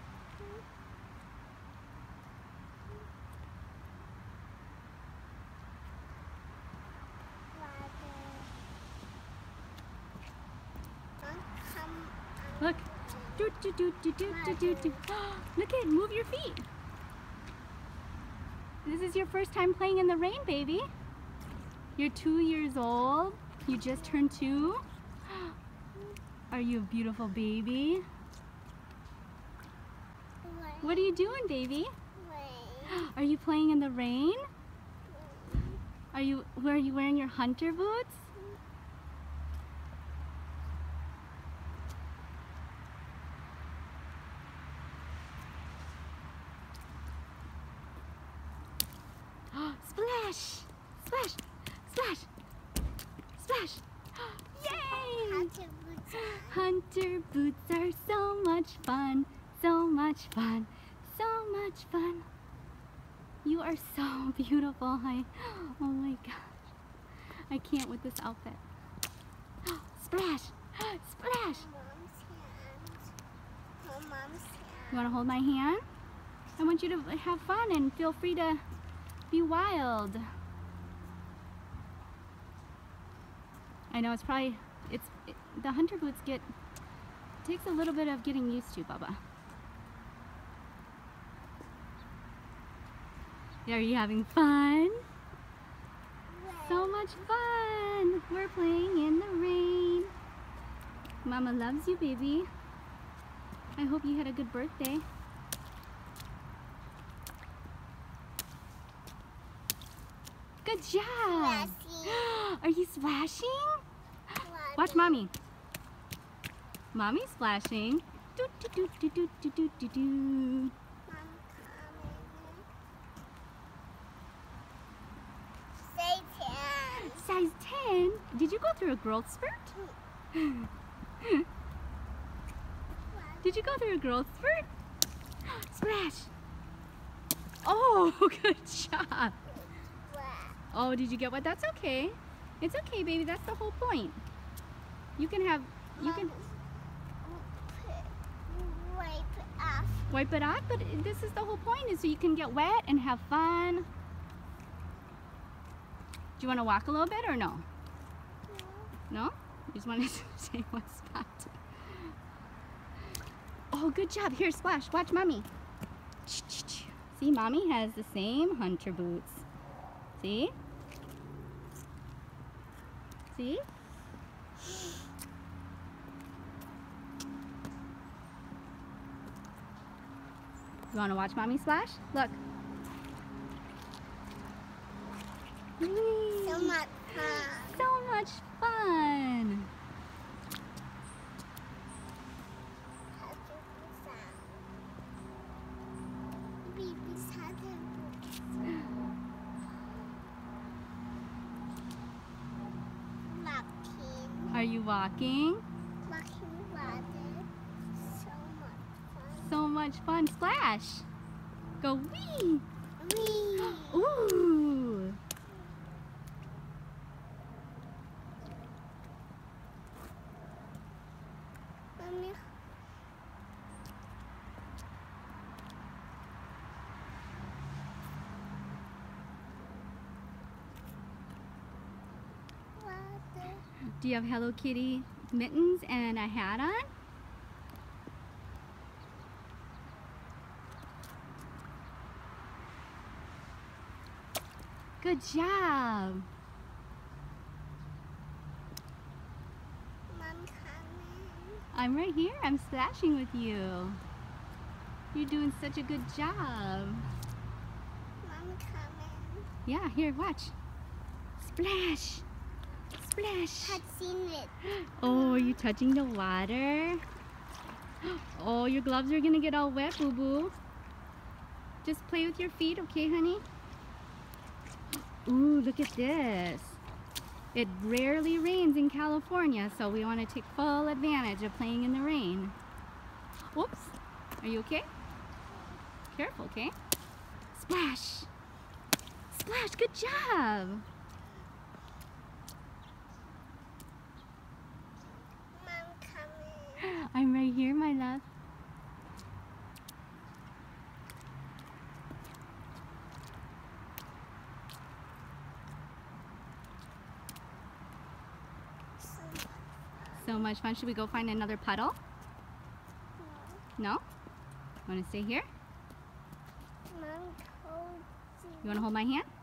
Look. Do, do, do, do, do, do, do, do. Look at move your feet. This is your first time playing in the rain, baby. You're two years old. You just turned two. Are you a beautiful baby? What are you doing, baby? Are you playing in the rain? Are you, where are you wearing your hunter boots? Splash! Splash! Splash! Splash! Yay! Hunter boots are so much fun, much fun, so much fun. You are so beautiful, I, oh my gosh. I can't with this outfit. Splash! Splash! You want to hold my hand? I want you to have fun and feel free to be wild. I know it's probably, it's, it, the hunter boots get, takes a little bit of getting used to, Bubba. Are you having fun? So much fun! We're playing in the rain. Mama loves you, baby. I hope you had a good birthday. Good job. Are you splashing? Watch mommy. Mommy's splashing. Do, do, do, do, do, do, do, do. Size 10? Did you go through a growth spurt? Did you go through a growth spurt? Splash! Oh, good job. Oh, did you get what? That's okay. It's okay, baby. That's the whole point. You can have, you can wipe it off. wipe it off, but this is the whole point is so you can get wet and have fun. Do you want to walk a little bit or no? No? You just want to stay one spot. Oh, good job. Here, splash. Watch mommy. See, mommy has the same hunter boots. See? See? You want to watch mommy splash? Look. So much fun. So much fun. Are you walking? Walking water. So much fun. So much fun. Splash. Go wee. Wee. Ooh. Mommy. Water. Do you have Hello Kitty mittens and a hat on? Good job. Mom coming. I'm right here. I'm splashing with you. You're doing such a good job. Mom coming. Yeah, here, watch. Splash. Splash. Touching it. Oh, are you touching the water? Oh, your gloves are gonna get all wet, boo-boo. Just play with your feet, okay, honey? Ooh, look at this. It rarely rains in California, so we want to take full advantage of playing in the rain. Whoops. Are you okay? Careful, okay? Splash. Splash, good job. Mom coming. I'm right here, my love. So much fun. Should we go find another puddle? No? Want to stay here? Mom told You want to hold my hand?